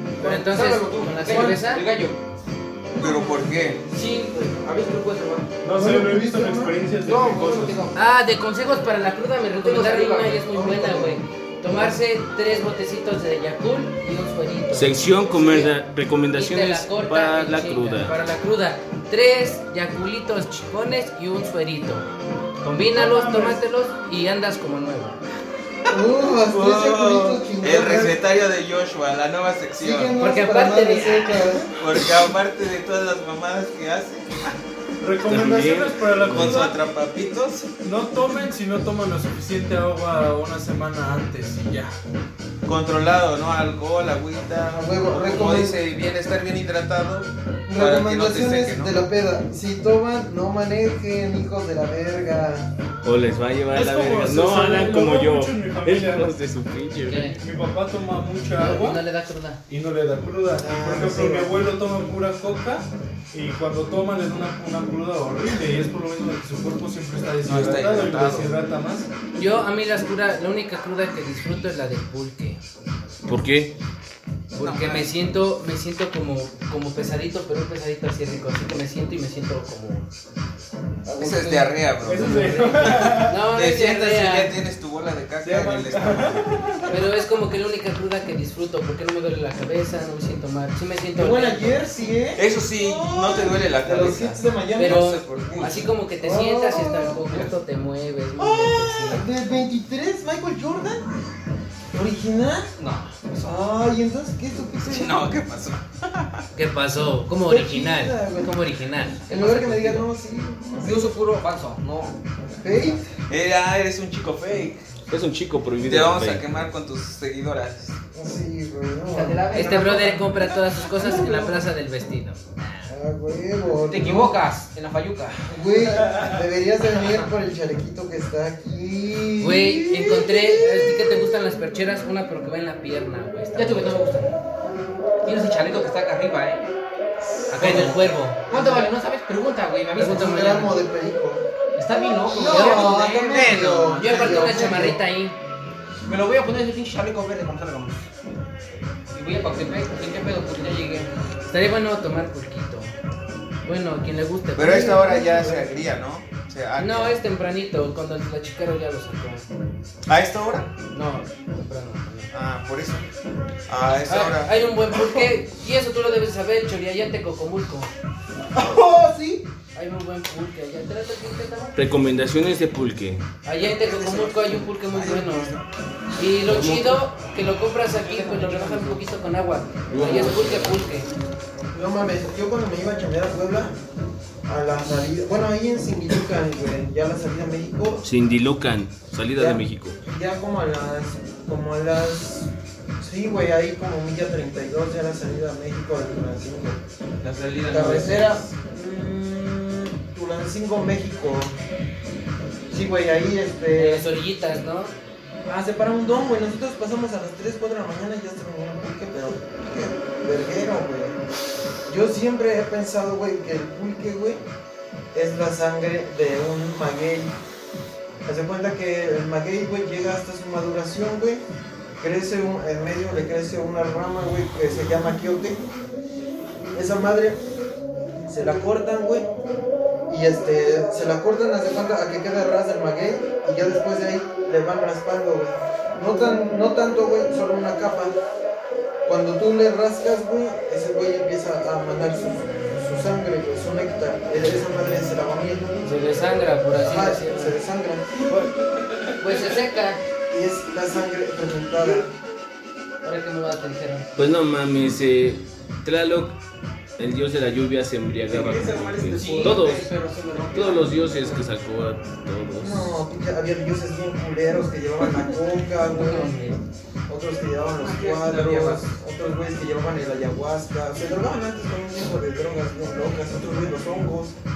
Pero entonces, Sálvalo tú. con la Gallo, cerveza. El gallo. ¿Pero por qué? Sí, güey, a mí sí lo puedes salvar. No sé, lo he visto en experiencias de No, no, cosas. no tengo. Ah, de consejos para la cruda me recomendaron arriba, una y es muy güey. buena, güey. Tomarse tres botecitos de Yakult y un sueñito. Sección comer- Y recomendaciones te cortan para en la chinga, cruda. Para la cruda, tres yaculitos chicones y un suerito. Combínalos, tómatelos y andas como nuevo. Uh, hasta Oh, culitos chingones. el recetario de Joshua, la nueva Síguenos sección. Porque para más aparte de- recetas. Porque aparte de todas las mamadas que hace, Recomendaciones para la con su comida. atrapapitos, No tomen si no toman lo suficiente agua una semana antes y ya. controlado, ¿no? Alcohol, agüita, Ah, A huevo, como recomen- dice, bien estar bien hidratado para que no te Recomendaciones seque, ¿no? de la peda. Si toman, no manejen, hijos de la verga. O les va a llevar a Es la como verga. se No sabe, hagan lo como veo yo. mucho en mi familia. Hijos de su pinche. ¿Qué? Mi papá toma mucha No, no agua le da cruda. y no le da cruda. Ah, Por sí. ejemplo, mi abuelo toma pura coca y cuando toma le da una, una cruda horrible y es por lo mismo que su cuerpo siempre está está deshidratado y lo hidratado. deshidrata más. Yo, a mí, las crudas, la única cruda que disfruto es la del pulque. ¿Por qué? Porque me siento, me siento como, como pesadito, pero un pesadito así rico. Así que me siento y me siento como. Esa es diarrea, bro. Eso se- No, no Te es sientas y ya diarrea, tienes tu bola de Se caca en llama- el estómago. Pero es como que la única cruda que disfruto. Porque no me duele la cabeza, no me siento mal. Sí me siento Igual mal. ayer sí, ¿eh? Eso sí, no te duele la De los cabeza. hits de Miami. Pero No sé por qué. así como que te sientas y hasta con gusto te mueves. mueves, ¿De 23 Michael Jordan? ¿Original? No. Ay, entonces, ¿qué supiste? No, ¿qué pasó? ¿Qué pasó? Como Qué original. chida, güey. Como original. En lugar que me digan, no, sí. Yo uso puro falso, no. Hey, Era, Eh, ah, eres un chico fake. Es un chico prohibido. Te vamos güey. a quemar con tus seguidoras. sí, güey, no. La de la- Este brother compra todas sus cosas en la plaza del vestido. Ah, huevo. Te equivocas en la fayuca. Güey, deberías de venir por el chalequito que está aquí. Güey, encontré, a ti que te gustan las percheras, una pero que va en la pierna, güey. Está Ya tuve, muy no me chida. gusta. Tienes ese chaleco que está acá arriba, eh. Acá en el cuervo. ¿Cuánto vale? No sabes, pregunta, güey. Me avisas. Pregunta Un mañana. gramo de perico. Está bien, ¿no? Como No, yo- acá eh, medio, Yo aparté una medio, chamarrita ahí. Me lo voy a poner ese pinche chaleco verde cuando salga. Y voy a Pactepec. ¿En qué pedo? Pues ya llegué. Estaría bueno tomar pulquito. Bueno, a quien le guste. Pero a esta hora ya se agría, ¿no? O sea, No, es tempranito, cuando la chicara ya lo sacó. ¿A esta hora? No, temprano. Ah, por eso. A esta Ah, hora. hay un buen pulque, y eso tú lo debes saber, Choriayante Cocomulco. ¡Oh, sí! Hay un buen pulque allá. ¿Trata el pulque, Tama? Recomendaciones de pulque. Allá en Tecocomulco hay un pulque muy bueno. Y lo chido que lo compras aquí, pues lo rebajan un poquito con agua. Allá es pulque, pulque. No mames, yo cuando me iba a chambear a Puebla, a la salida, bueno, ahí en Singilucan, güey, ya la salida a México, Sindilucan, salida Ya. de México. ya como a las, como a las, sí, güey, ahí como milla 32, ya la salida a México de Tulancingo. La salida. Carretera, mm, Tulancingo, México. Sí, güey, ahí, De este, las orillitas, ¿no? ah, se para un don, güey, nosotros pasamos a las 3, 4 de la mañana y ya se me un pulque, pero, qué verguero, güey. Yo siempre he pensado, güey, que el pulque, güey, es la sangre de un maguey. Haz de cuenta que el maguey, güey, llega hasta su maduración, güey. Crece un- en medio, le crece una rama, güey, que se llama quiote. Esa madre se la cortan, güey. Y este, se la cortan, haz de cuenta, a que quede ras del maguey. Y ya después de ahí le van raspando, güey. No, tan, no tanto, güey, solo una capa. Cuando tú le rascas, güey, ese güey empieza a mandar su, su sangre, güey, su néctar. Esa madre se la va miendo, güey. Se desangra, por así Ajá, se decirlo. desangra. Pues se seca. Y es la sangre fermentada. Ahora que me va a atender. Pues no mames, eh, Tlaloc, el dios de la lluvia, se embriagaba. con pulque. todos, todos los dioses que sacó a todos. No, pinche, había dioses bien culeros que llevaban la coca, güey. Otros que llevaban los cuadros. Otros güeyes que llevaban el ayahuasca. Se drogaban antes con un tipo de drogas bien locas. Otros güeyes los hongos.